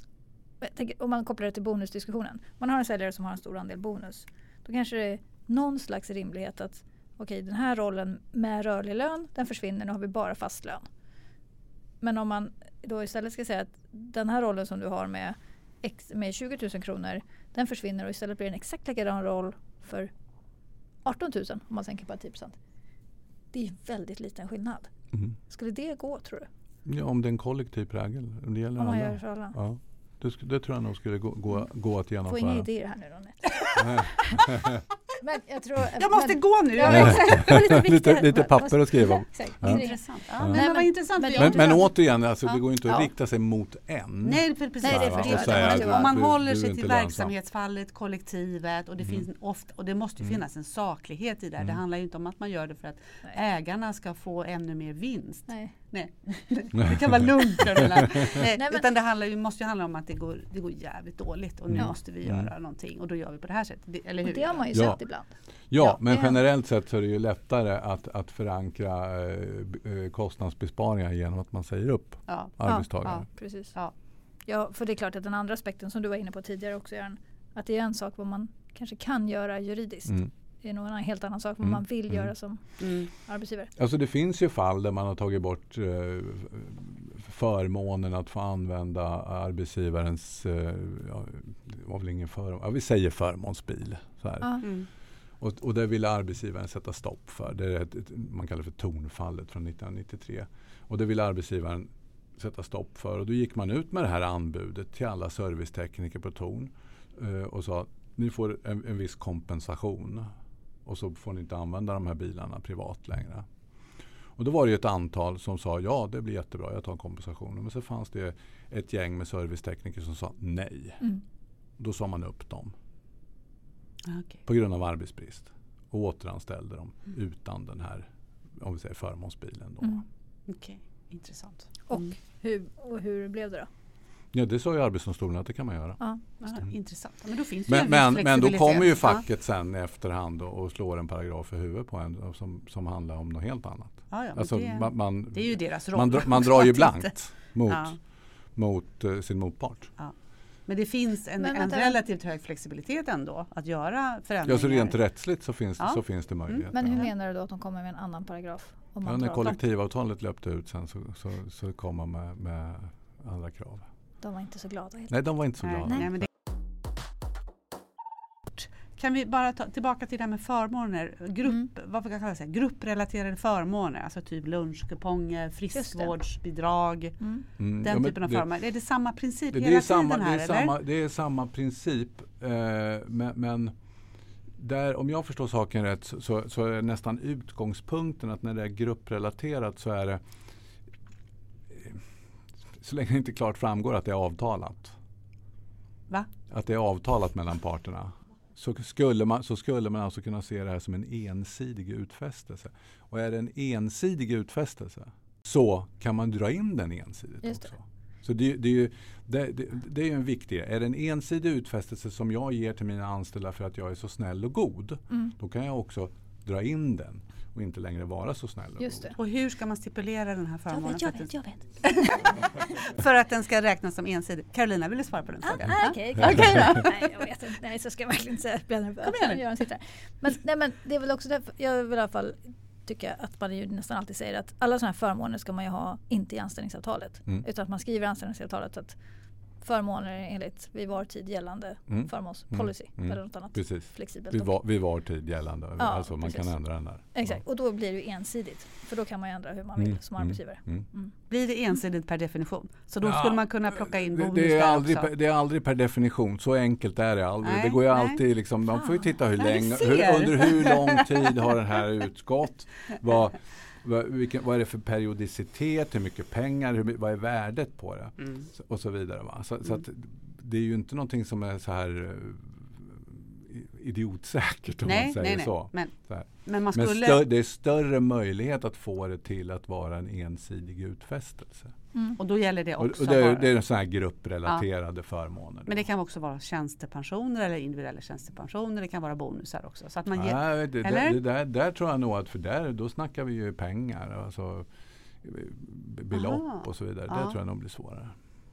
tänker, om man kopplar det till bonusdiskussionen. Man har en säljare som har en stor andel bonus. Då kanske det är någon slags rimlighet att okej den här rollen med rörlig lön den försvinner, nu har vi bara fast lön. Men om man då istället ska säga att den här rollen som du har med, med 20 000 kronor den försvinner och istället blir det en exakt likadan roll för 18 000 om man sänker bara 10% Det är en väldigt liten skillnad. Mm. Skulle det gå tror du? Ja, om det är en kollektiv prägel. Det gäller om man alla. gör för alla. Ja. Det, det, tror jag nog skulle gå, gå, gå att genomföra. Får inga idéer här nu Ronette. men jag, tror, jag måste men, gå nu. Ja, lite, lite, lite, papper att skriva om. Ja. Intressant. Ja, men, men, men, intressant. Men, men, återigen, alltså, det går inte att rikta sig mot en. Nej, för, precis. Nej, det förstår Om man du, håller sig till verksamhetsfallet, kollektivet och det, mm. finns ofta, och det måste mm. finnas en saklighet i det. Det mm. handlar ju inte om att man gör det för att ägarna ska få ännu mer vinst. Nej. Nej. det kan vara lugnt. Nej, utan det handlar ju, måste ju handla om att det går, det går jävligt dåligt och nu ja. måste vi göra mm. någonting och då gör vi på det här sättet. Eller hur? Och det har man ju ja. sett ibland. Ja, ja men generellt sett så är det ju lättare att, att förankra eh, eh kostnadsbesparingar genom att man säger upp ja. arbetstagare. Ja, precis. Ja. ja, för det är klart att den andra aspekten som du var inne på tidigare också Göran, att det är en sak vad man kanske kan göra juridiskt. Mm. Det är nog en helt annan sak vad mm. man vill mm. göra som mm. arbetsgivare. Alltså det finns ju fall där man har tagit bort eh, förmånen att få använda arbetsgivarens, eh, ja, det var väl ingen förmån, ja, vi säger förmånsbil. Så här. Mm. Och, och det ville arbetsgivaren sätta stopp för. Det är ett, ett, man kallar för tonfallet från 1993. Och det ville arbetsgivaren sätta stopp för. Och då gick man ut med det här anbudet till alla servicetekniker på Torn eh, och sa ni får en, en viss kompensation och så får ni inte använda de här bilarna privat längre. Och då var det ett antal som sa ja det blir jättebra, jag tar kompensationen. Men så fanns det ett gäng med servicetekniker som sa nej. Mm. Då sa man upp dem. Okay. På grund av arbetsbrist. Och återanställde dem mm. utan den här om vi säger förmånsbilen. Då. Mm. Okej, okay. intressant. Och, hur, och hur blev det då? Ja det sa ju Arbetsdomstolen att det kan man göra. Ja, mm. Intressant. Men, då finns men, men, men då kommer ju facket ja. sen i efterhand och, och slår en paragraf i huvudet på en som, som handlar om något helt annat. Ja, ja, alltså, det, man, man, det är ju deras roll. Man, dra, man drar ju blankt mot, mot uh, sin motpart. Men det finns en, en relativt hög flexibilitet ändå att göra förändringar. Ja, så rent rättsligt så finns, så finns det möjlighet. Mm. Men hur menar du då att de kommer med en annan paragraf? Om ja, när kollektivavtalet löpte ut sen så, så, så kom man med, med andra krav. De var inte så glada. Nej, de var inte så glada. Nej, nej, det... Kan vi bara ta tillbaka till det här med förmåner, grupp, mm. vad kan kalla det, grupprelaterade förmåner, alltså typ lunchkuponger, friskvårdsbidrag, mm. mm. den ja, typen av förmåner. Är det samma princip det, hela det samma, tiden här? Det är, samma, det är samma princip eh, men, men där, om jag förstår saken rätt så, så, är nästan utgångspunkten att när det är grupprelaterat så är det så länge det inte klart framgår att det är avtalat. Va? Att det är avtalat mellan parterna. Så skulle, man, så skulle man alltså kunna se det här som en ensidig utfästelse. Och är det en ensidig utfästelse så kan man dra in den ensidigt Just också. Det. Så det, det, är ju, det, det, det, är en viktig Är det en ensidig utfästelse som jag ger till mina anställda för att jag är så snäll och god. Mm. Då kan jag också dra in den och inte längre vara så snäll och Just god. Och hur ska man stipulera den här förmånen? Jag vet, jag vet. Jag vet. för att den ska räknas som ensidig. Carolina, vill du svara på den frågan? Ah, Okej, okay, okay. okay, Nej, jag vet inte. Nej, så ska jag verkligen inte säga. Jag blir Men, nej, men det är väl också därför, jag vill i alla fall tycka att man ju nästan alltid säger att alla sådana här förmåner ska man ju ha inte i anställningsavtalet. Mm. Utan att man skriver i anställningsavtalet att förmåner enligt vid var tid gällande mm. förmånspolicy. Mm. mm. Eller något annat precis. flexibelt. Vid var, vid var tid gällande. Ja, alltså man precis. kan ändra den där. Exakt, ja. och då blir det ensidigt. För då kan man ändra hur man vill mm. som mm. arbetsgivare. Mm. Blir det ensidigt per definition? Så då ja, skulle man kunna plocka in bonus det är, aldrig, per, det är aldrig per definition. Så enkelt är det aldrig. Nej, det går ju nej. alltid liksom, man får ju titta hur länge, hur, under hur lång tid har det här utgått. Vad, vad, vilken, vad är det för periodicitet, hur mycket pengar, hur, vad är värdet på det? Mm. Så, och så vidare. Va? Så, Mm. så att det är ju inte någonting som är så här eh, idiotsäkert om Nej, man säger nej, nej. så. Men, Så men man Men skulle... stö, det är större möjlighet att få det till att vara en ensidig utfästelse. Mm. och då gäller det också och det, är, det är sådana här grupprelaterade förmåner. Men det kan också vara tjänstepensioner eller individuella tjänstepensioner. Det kan vara bonusar också. Så att man ger, Nej, det, det, eller? det där, där tror jag nog att för där, då snackar vi ju pengar. Alltså, belopp Aha. och så vidare. Ja. Det tror jag nog blir svårare.